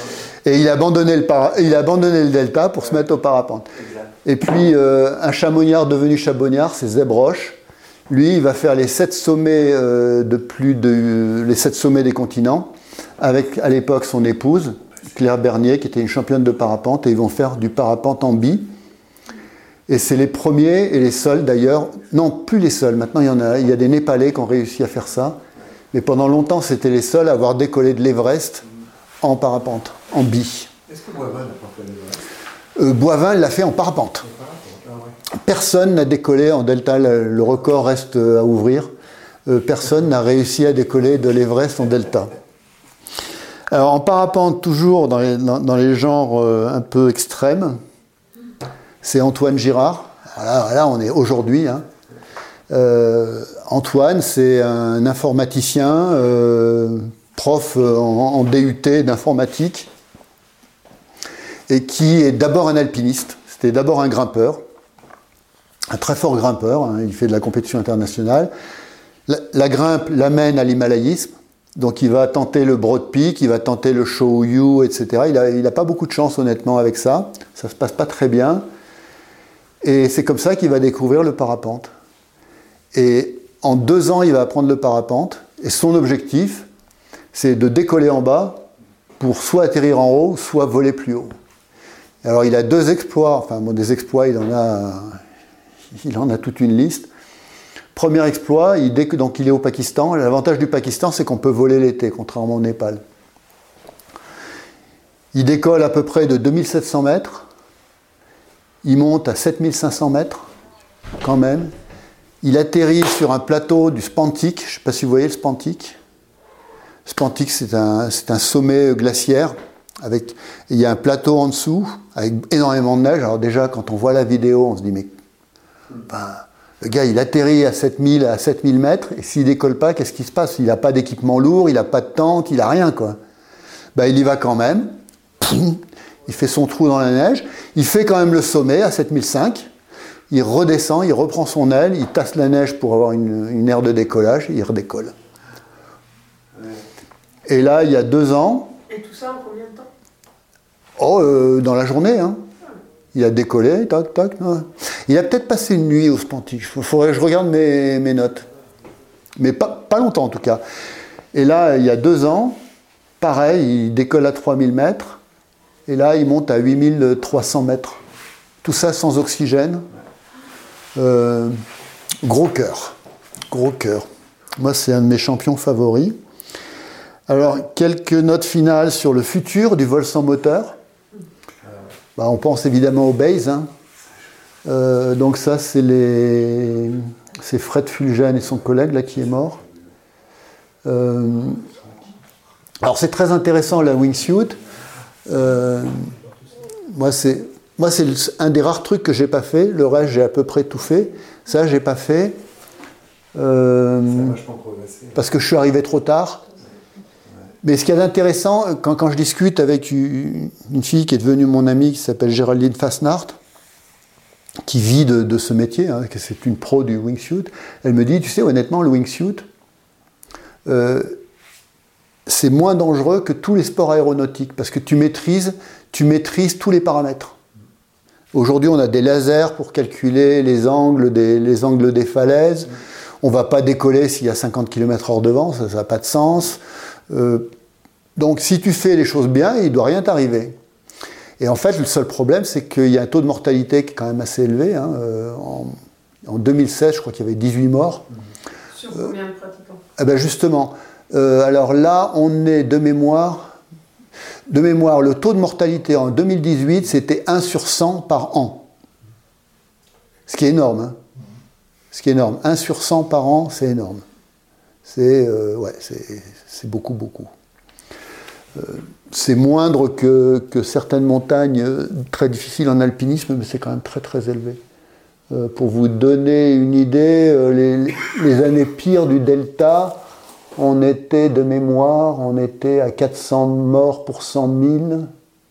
Et il a, abandonné le il le delta pour se mettre au parapente. Et puis, euh, un chamonniard devenu chamonniard, c'est Zeb Roche. Lui, il va faire les sept sommets, euh, de plus de, les sept sommets des continents, avec à l'époque son épouse, Claire Bernier, qui était une championne de parapente, et ils vont faire du parapente en bi. Et c'est les premiers et les seuls d'ailleurs, non plus les seuls, maintenant il y en a, il y a des Népalais qui ont réussi à faire ça, mais pendant longtemps c'était les seuls à avoir décollé de l'Everest en parapente, en bi. Est-ce que Boivin n'a pas fait l'Everest euh, Boivin l'a fait en parapente. Personne n'a décollé en delta, le record reste à ouvrir. Euh, personne n'a réussi à décoller de l'Everest en delta. Alors en parapente, toujours dans les, dans, les genres euh, un peu extrêmes, c'est Antoine Girard. Là, on est aujourd'hui. Hein. Euh, Antoine, c'est un informaticien, euh, prof en, DUT d'informatique, et qui est d'abord un alpiniste. C'était d'abord un grimpeur, un très fort grimpeur. Hein. il fait de la compétition internationale. La, grimpe l'amène à l'himalayisme. Donc il va tenter le Broad Peak, il va tenter le Shoyu, etc. Il n'a pas beaucoup de chance honnêtement avec ça. Ça ne se passe pas très bien. Et c'est comme ça qu'il va découvrir le parapente. Et en deux ans, il va apprendre le parapente. Et son objectif, c'est de décoller en bas pour soit atterrir en haut, soit voler plus haut. Alors il a deux exploits, enfin bon, des exploits, il en a, il en a toute une liste. Premier exploit, il, donc il est au Pakistan. L'avantage du Pakistan, c'est qu'on peut voler l'été, contrairement au Népal. Il décolle à peu près de 2700 mètres. Il monte à 7500 mètres, quand même. Il atterrit sur un plateau du Spantik. Je ne sais pas si vous voyez le Spantik. Spantik, c'est un, sommet glaciaire. Avec, il y a un plateau en dessous, avec énormément de neige. Alors déjà, quand on voit la vidéo, on se dit, mais... Ben, le gars, il atterrit à 7000, à 7000 mètres, et s'il décolle pas, qu'est-ce qui se passe? Il n'a pas d'équipement lourd, il n'a pas de tente, il n'a rien, quoi. Ben, il y va quand même. Il fait son trou dans la neige. Il fait quand même le sommet à 7005. Il redescend, il reprend son aile, il tasse la neige pour avoir une, une aire de décollage, et il redécolle. Et là, il y a deux ans. Et tout ça en combien de temps? Oh, euh, dans la journée, hein. Il a décollé, tac, tac. Il a peut-être passé une nuit au Spanti. Il faudrait que je regarde mes, notes. Mais pas, pas, longtemps en tout cas. Et là, il y a deux ans, pareil, il décolle à 3000 mètres. Et là, il monte à 8300 mètres. Tout ça sans oxygène. Euh, gros cœur. Gros cœur. Moi, c'est un de mes champions favoris. Alors, quelques notes finales sur le futur du vol sans moteur. Bah, on pense évidemment au Baze. Hein. Euh, donc ça, c'est les... Fred Fulgen et son collègue là qui est mort. Euh, alors c'est très intéressant la wingsuit. Euh, moi c'est moi c'est un des rares trucs que j'ai pas fait. Le reste j'ai à peu près tout fait. Ça j'ai pas fait. parce que je suis arrivé trop tard. Mais ce qu'il y a d'intéressant, quand, je discute avec une, fille qui est devenue mon amie, qui s'appelle Géraldine Fasnart, qui vit de, ce métier, hein, que c'est une pro du wingsuit, elle me dit, tu sais, honnêtement, le wingsuit, euh, c'est moins dangereux que tous les sports aéronautiques, parce que tu maîtrises, tu maîtrises tous les paramètres. Aujourd'hui, on a des lasers pour calculer les angles des, les angles des falaises. On ne va pas décoller s'il y a 50 km hors de vent, ça n'a pas de sens. Euh, donc si tu fais les choses bien, il ne doit rien t'arriver. Et en fait, le seul problème, c'est qu'il y a un taux de mortalité qui est quand même assez élevé. Hein, euh, en, 2016, je crois qu'il y avait 18 morts. Sur combien de pratiquants? Eh ben Justement. Euh, alors là, on est de mémoire. De mémoire, le taux de mortalité en 2018, c'était 1 sur 100 par an. Ce qui est énorme. Hein. Ce qui est énorme. 1 sur 100 par an, c'est énorme. C'est ouais, c'est beaucoup, beaucoup. Euh, c'est moindre que, certaines montagnes euh, très difficiles en alpinisme, mais c'est quand même très très élevé. Euh, pour vous donner une idée, les, années pires du delta, on était de mémoire, on était à 400 morts pour 100 000.